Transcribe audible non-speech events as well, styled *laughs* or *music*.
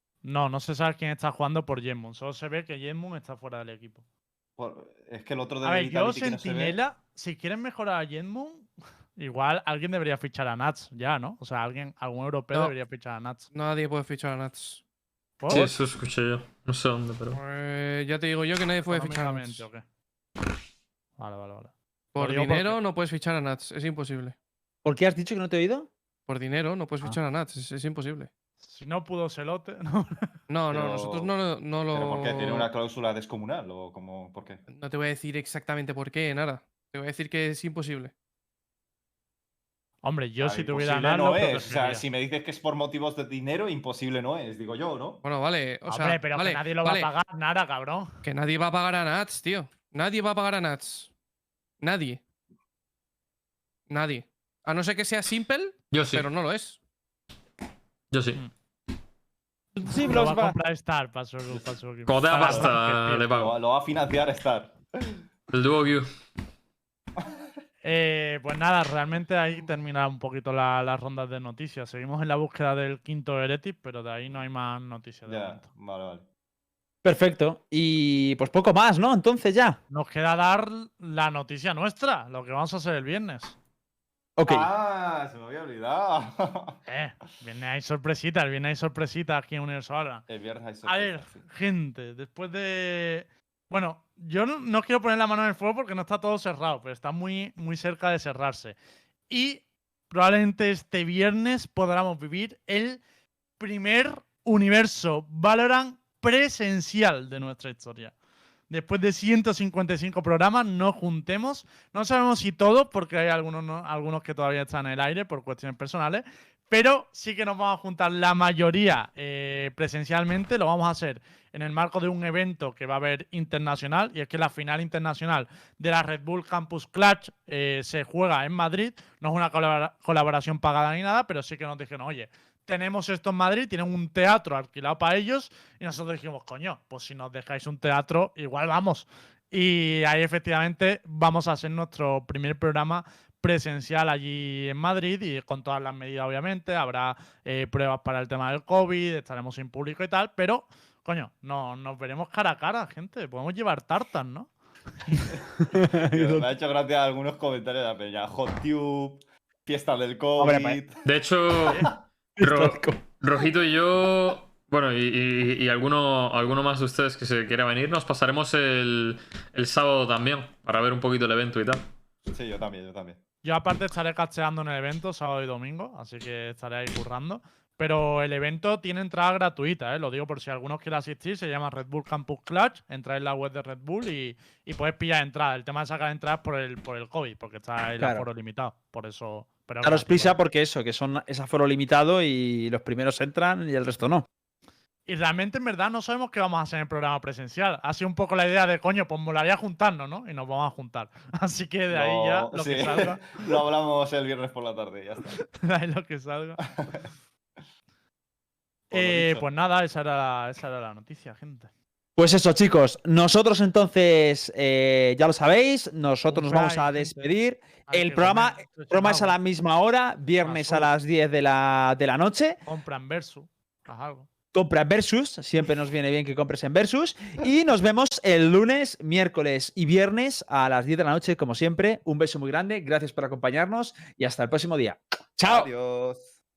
No, no se sabe quién está jugando por Jetmoon. Solo se ve que Jetmoon está fuera del equipo. Por- es que el otro de A ver, yo, Vitality que no se ve- Sentinela, si quieren mejorar a Jetmoon, igual alguien debería fichar a Nats ya, ¿no? O sea, alguien, algún europeo No. debería fichar a Nats. Nadie puede fichar a Nats. ¿Por? Sí, eso escuché yo. No sé dónde, pero. Eh, ya te digo yo que nadie puede fichar a Nats. Económicamente, ¿o qué? Vale, vale, vale. Por Lo digo dinero porque- no puedes fichar a Nats. Es imposible. ¿Por qué has dicho que no te he oído? Por dinero no puedes Ah. fichar a Nats. Es, es imposible. Si no pudo Celote, *laughs* no. No, Pero- no, nosotros no, lo- no lo. ¿Pero por qué? ¿Tiene una cláusula descomunal o como, por qué? No te voy a decir exactamente por qué, nada. Te voy a decir que es imposible. Hombre, yo Ah, si tuviera pues imposible Nats. no lo es. O sea, protegería. si me dices que es por motivos de dinero, imposible no es, digo yo, ¿no? Bueno, vale. O sea, Hombre, pero vale, que nadie lo vale, va a pagar, nada, cabrón. Que nadie va a pagar a Nats, tío. Nadie va a pagar a Nats. Nadie. Nadie. A no ser que sea Simple, Yo sí. pero no lo es. Yo sí. Sí, lo va a comprar Star para su, para su equipo. Como te da Para pasta, Rocket, tío. le Lo, pago. lo va a *laughs* financiar Star. El Duo View. Eh, pues nada, realmente ahí termina un poquito la- las rondas de noticias. Seguimos en la búsqueda del quinto Heretic, pero de ahí no hay más noticias. De Ya, momento. vale, vale. Perfecto. Y pues poco más, ¿no? Entonces ya. Nos queda dar la noticia nuestra, lo que vamos a hacer el viernes. Ok. Ah, se me había olvidado. *laughs* Eh, viene ahí sorpresitas, viene ahí sorpresitas aquí en Universo ahora. El viernes hay sorpresa, A ver, sí. *laughs* gente, después de. Bueno, yo no, no quiero poner la mano en el fuego porque no está todo cerrado, pero está muy, muy cerca de cerrarse. Y probablemente este viernes podamos vivir el primer universo Valorant presencial de nuestra historia. Después de 155 programas, nos juntemos. No sabemos si todos, porque hay algunos, no- algunos que todavía están en el aire por cuestiones personales, pero sí que nos vamos a juntar la mayoría eh, presencialmente. Lo vamos a hacer en el marco de un evento que va a haber internacional, y es que la final internacional de la Red Bull Campus Clash eh, se juega en Madrid. No es una colabora- colaboración pagada ni nada, pero sí que nos dijeron, oye, tenemos esto en Madrid, tienen un teatro alquilado para ellos, y nosotros dijimos, coño, pues si nos dejáis un teatro, igual vamos. Y ahí efectivamente vamos a hacer nuestro primer programa presencial allí en Madrid y con todas las medidas, obviamente. Habrá eh, pruebas para el tema del COVID, estaremos sin público y tal, pero, coño, no, nos veremos cara a cara, gente. Podemos llevar tartas, ¿no? Tío, me ha hecho gracia algunos comentarios de la peña. Hot Tube, fiesta del COVID. Hombre, pa- De hecho, Ro- Rojito y yo, bueno, y, y- y alguno, alguno más de ustedes que se quiera venir, nos pasaremos el, el sábado también para ver un poquito el evento y tal. pues- Sí, yo también, yo también. Yo aparte estaré casteando en el evento sábado y domingo, así que estaré ahí currando. Pero el evento tiene entrada gratuita, ¿eh? lo digo por si algunos quieren asistir. Se llama Red Bull Campus Clutch. Entráis en la web de Red Bull y, y puedes pillar entradas. El tema de sacar entradas por el, por el COVID, porque está el Claro. aforo limitado. Por eso. Pero es Daros gratis, prisa ¿vale? porque eso, que son es aforo limitado y los primeros entran y el resto no. Y realmente, en verdad, no sabemos qué vamos a hacer en el programa presencial. Ha sido un poco la idea de, coño, pues molaría juntarnos, ¿no? Y nos vamos a juntar. *laughs* Así que de ahí ya No, lo que sí. *laughs* salga. Lo hablamos el viernes por la tarde, ya está. de ahí lo que *laughs* salga. lo Eh, dicho. pues nada, esa era, la, esa era la noticia, gente. Pues eso, chicos. Nosotros entonces, eh, ya lo sabéis, nosotros nos vamos a Compráis, gente. despedir. Hay El que programa- comer, esto es Roma es a algo. la misma hora, viernes a Basura. las 10 de la, de la noche. Compran versus. haz algo. Compra Versus, siempre nos viene bien que compres en Versus. Y nos vemos el lunes, miércoles y viernes a las 10 de la noche, como siempre. Un beso muy grande, gracias por acompañarnos y hasta el próximo día. ¡Chao! Adiós.